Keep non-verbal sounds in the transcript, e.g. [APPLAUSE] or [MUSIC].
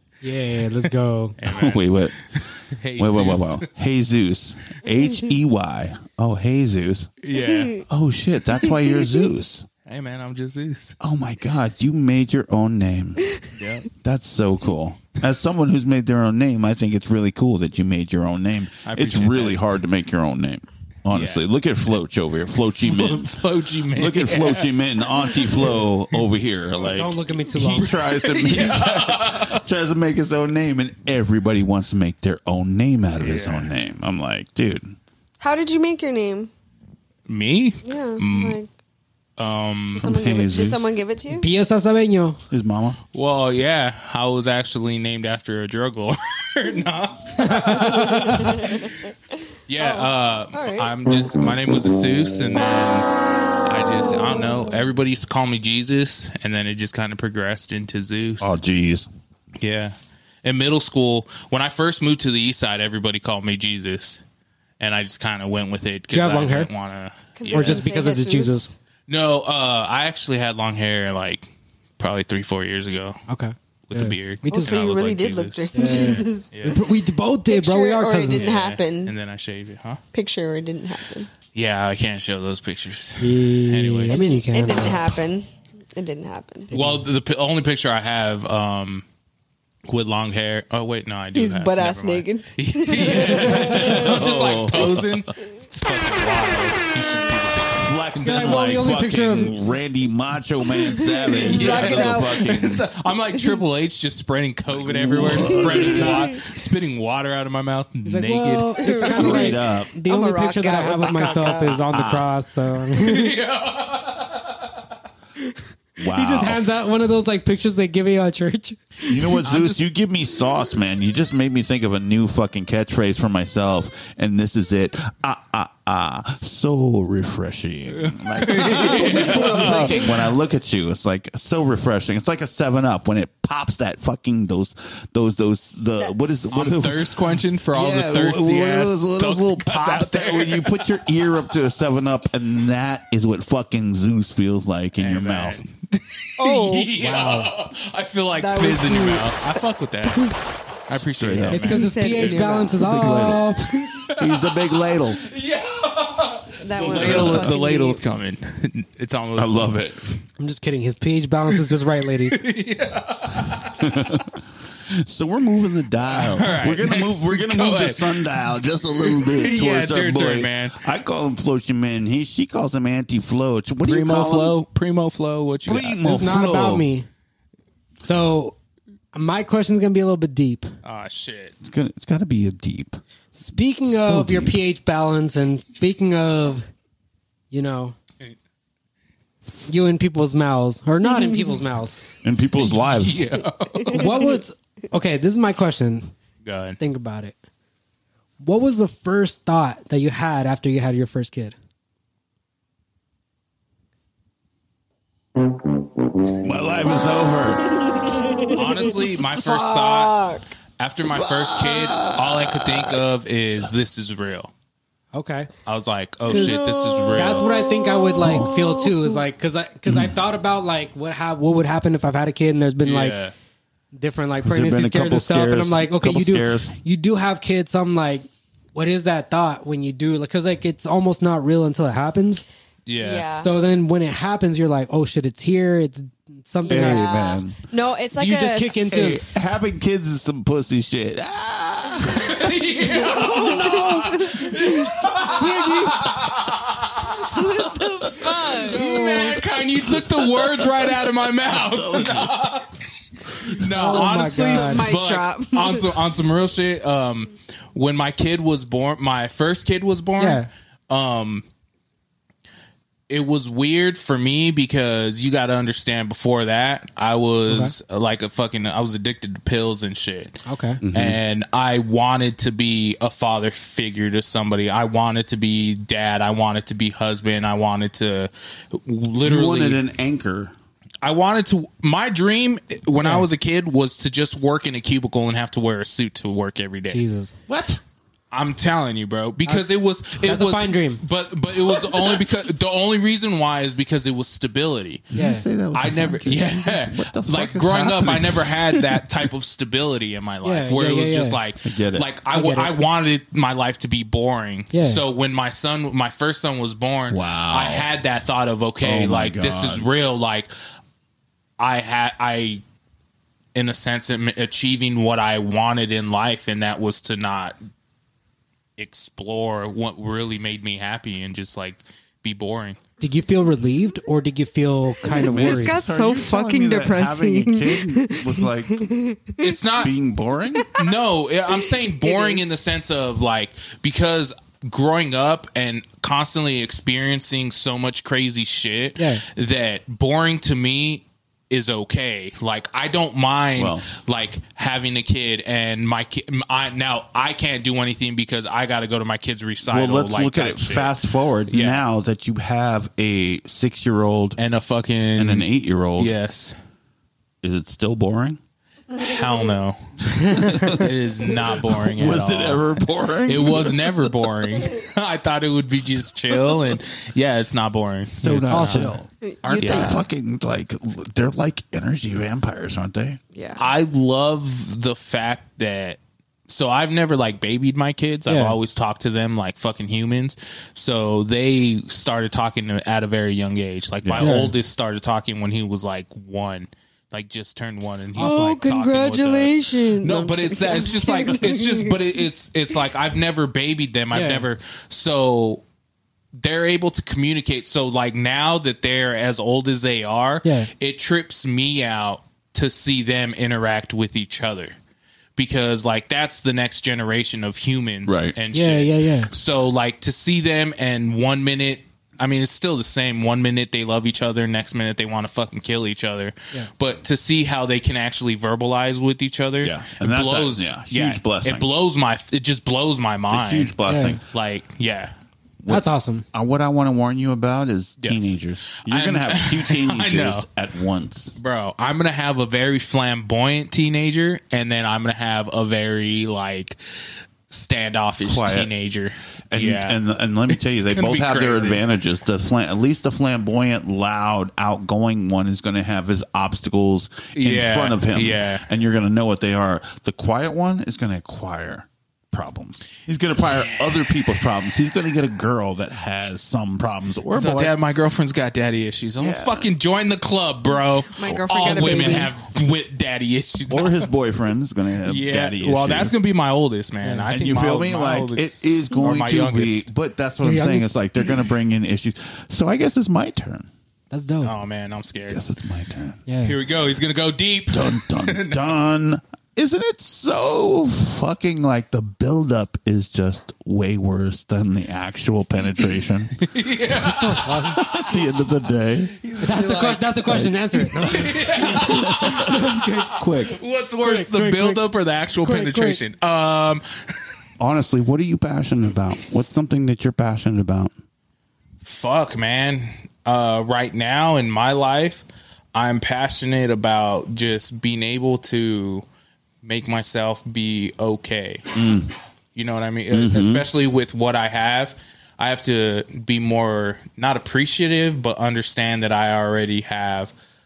Yeah, let's go. Wait, wait. Hey, Wait, wait, wait, Zeus. wait. Jesus. H E Y. Oh, hey, Zeus. [LAUGHS] Yeah. Oh, shit. That's why you're Zeus. Hey man, I'm just [LAUGHS] Zeus. Oh, my God. You made your own name. Yeah. That's so cool. As someone who's made their own name, I think it's really cool that you made your own name. I It's appreciate really that. hard to make your own name. Honestly, look at Floach over here. Floachy Min. Flo G man. Look at Floachy Min, Auntie Flo over here. Like Don't look at me too he long. tries to make [LAUGHS] tries to make his own name, and everybody wants to make their own name out of his own name. I'm like, dude, How did you make your name? me. Yeah. Like, Um. did someone give it, did Jesus. someone give it to you? Pia Sasabeño. his mama. Well, yeah, I was actually named after a drug lord. [LAUGHS] no. yeah, Oh. uh, alright. I'm just. My name was Zeus, and then I just. I don't know. Everybody used to call me Jesus, and then it just kind of progressed into Zeus. Oh, jeez. Yeah. In middle school, when I first moved to the east side, everybody called me Jesus, and I just kind of went with it you have I long hair? didn't want to. 'Cause Or just they didn't say because it's Jesus. Jesus. No, uh, I actually had long hair like probably three, four years ago Okay. with Yeah. the beard. Me too. Oh, And so I you look really like did look Jesus. like Jesus. Yeah. We both did, bro. We Picture are or it cousins. didn't happen. And then I shaved it, huh? Picture or it didn't happen. Yeah, I can't show those [LAUGHS] pictures. I mean, you can. It didn't happen. It didn't happen. Well, the, the p- only picture I have um, with long hair. Oh wait, no, I do. He's have- butt never ass mind. [LAUGHS] naked. I'm just Oh. like [LAUGHS] posing. It's fucking wild. You should see the picture. Flexing Yeah, well, like the only fucking picture Randy Macho [LAUGHS] Man Savage. Knock it out. Fucking- I'm like Triple H, just spreading COVID everywhere, spreading [LAUGHS] wa- spitting water out of my mouth, Like, naked. [LAUGHS] well, it's kind of Straight like up. the I'm a only rock picture that I guy have with of a myself cock. is on the Ah. cross. So [LAUGHS] he Wow. just hands out one of those like pictures they give you at church. You know what, Zeus? you give me sauce, man. You just made me think of a new fucking catchphrase for myself, and this is it. Ah, ah, ah. So refreshing. Like, [LAUGHS] that's what I'm thinking when I look at you. It's like so refreshing. It's like a Seven Up when it pops that fucking those those those the what is what I'm is thirst quenching for all Yeah, the thirsty one of ass those, one of those little thugs out pops that there. when you put your ear up to a Seven Up, and that is what fucking Zeus feels like in Hey, your man. mouth. Oh. [LAUGHS] Oh, Yeah. I feel like That fizz was in your deep. mouth. I fuck with that. I appreciate Straight that. up. It's man. because He his said pH it. balance is off. [LAUGHS] He's the [LAUGHS] big ladle. that one. Ladle- fucking the ladle's deep. coming. [LAUGHS] It's almost. I love it. I'm just kidding. His pH balance is just right, [LAUGHS] ladies. So we're moving the [LAUGHS] dial. We're gonna move. We're gonna Go move the ahead. sundial just a little [LAUGHS] bit Yeah, towards it's our your boy. turn, man. I call him Floaty Man. He she calls him Anti Floach. What do you Primo call flow. Primo flow. What you him? got? Primo it's not Flow. about me. So my question's gonna be a little bit deep. Ah, shit. It's, gonna- it's got to be a deep. Speaking So of your deep. pH balance and speaking of, you know, you in people's mouths or not in people's [LAUGHS] mouths, In people's lives, [LAUGHS] Yeah. what was okay? This is my question. Go ahead. Think about it. What was the first thought that you had after you had your first kid? My life is over. Honestly, my first thought after my first kid, all I could think of is this is real. Okay. I was like, oh shit, this is real. That's what I think I would like feel too is like cuz I cuz I thought about like what ha- what would happen if I've had a kid and there's been like Yeah. different like there pregnancy been a scares couple and stuff. and scares? I'm like, okay, Couple you do scares? you do have kids. So I'm like, what is that thought when you do? Because like it's almost not real until it happens. yeah. Yeah. So then when it happens, you're like, oh shit, it's here. It's something. Hey, I- man. No, it's like you a just kick s- into Hey, having kids is some pussy shit. Ah! [LAUGHS] Mankind, you took the words right out of my [LAUGHS] mouth. no, honestly, Oh God. Mic but drop. [LAUGHS] on some on some real shit. Um, when my kid was born, my first kid was born. Yeah. Um, it was weird for me because you got to understand. Before that, I was uh, like a fucking. I was addicted to pills and shit. Okay. Mm-hmm. And I wanted to be a father figure to somebody. I wanted to be dad. I wanted to be husband. I wanted to You literally wanted an anchor. I wanted to. My dream when I was a kid was to just work in a cubicle and have to wear a suit to work every day. Jesus. What? I'm telling you, bro, because it was it that's a was fine dream. But but it was only because the only reason why is because it was stability. Yeah. that was I an never, anchor? yeah. What the fuck [LAUGHS] Like is growing up, I happening? never had that type of stability in my life Yeah, where yeah, it was yeah, just yeah. like, get it. like I, wa- get it. I wanted my life to be boring. Yeah. So when my son, my first son was born, Wow. I had that thought of, okay, Oh my like this is God. real. Like I had, I, in a sense, am achieving what I wanted in life, and that was to not explore what really made me happy and just like be boring. Did you feel relieved or did you feel kind of This worried? got So are so you telling fucking me that Having a depressing. kid was like [LAUGHS] It's not being boring. no, I- I'm saying boring is. in the sense of like because growing up and constantly experiencing so much crazy shit Yeah. that boring to me is okay. Like I don't mind Well. like having a kid and my kid. I now I can't do anything because I got to go to my kid's Well, recital. let's like, look at type it. shit. Fast forward Yeah. now that you have a six-year-old and a fucking and an eight-year-old. yes. Is it still boring? Hell no. it is not boring. at [LAUGHS] Was it all. ever boring? It was never boring. [LAUGHS] I thought it would be just chill, and yeah, it's not boring. so It's not awesome. chill. Aren't Yeah. they fucking like they're like energy vampires, aren't they? Yeah. I love the fact that. So I've never like babied my kids. I've Yeah. always talked to them like fucking humans. So they started talking to, at a very young age. Like my Yeah. oldest started talking when he was like one, like just turned one, and he's Oh, like talking with us. congratulations. No, I'm but just it's kidding. that. It's just like it's just. [LAUGHS] But it, it's it's like I've never babied them. I've Yeah. never so they're able to communicate. So like now that they're as old as they are, Yeah. it trips me out to see them interact with each other because like that's the next generation of humans, Right. And Yeah, shit. yeah, yeah. So like to see them and one minute. I mean, it's still the same. One minute they love each other, next minute they want to fucking kill each other. But to see how they can actually verbalize with each [LAUGHS] other, Yeah. it And that's a- blows. yeah, huge blessing. It blows my. It just blows my mind. Huge blessing. like yeah, That's awesome. Uh, what I want to warn you about is Yes. teenagers. You're I'm- going to have [LAUGHS] two know. teenagers at once. bro. I'm gonna have a very flamboyant teenager, and then I'm gonna have a very like standoffish Quiet. teenager. And, yeah, and and let me tell you, It's they gonna both be have their crazy. advantages. The flam- at least the flamboyant, loud, outgoing one is going to have his obstacles in Yeah, front of him. yeah. and you're going to know what they are. The quiet one is going to acquire problems. He's going to acquire other people's problems. He's going to get a girl that has some problems or a So, boy. Dad, my girlfriend's got daddy issues. I'm Yeah. gonna fucking join the club, bro. My girlfriend All got a women baby. have with daddy issues. or his boyfriend is going to [LAUGHS] have yeah. daddy well, issues. that's gonna be my oldest man. I and think you my feel old- me? my Like oldest it is or going my to youngest. be, but that's what I'm Your saying. youngest? It's like they're going to bring in issues. So I guess it's my turn. That's dope. Oh man, I'm scared. Guess it's my turn. yeah. Here we go. He's gonna go deep. Dun dun dun. Isn't it so fucking like the buildup is just way worse than the [LAUGHS] actual penetration? At the end of the day, [LAUGHS] that's the question. That's the question. Answer [LAUGHS] [LAUGHS] it. quick. What's worse, quick, the quick. buildup or the actual Uh, Quick, penetration? Um, honestly, what are you passionate about? What's something that you're passionate about? Fuck, man. Uh, right now in my life, I'm passionate about just being able to make myself be okay. Mm. You know what I mean? Uh, Mm-hmm. Especially with what I have, I have to be more not appreciative, but understand that I already have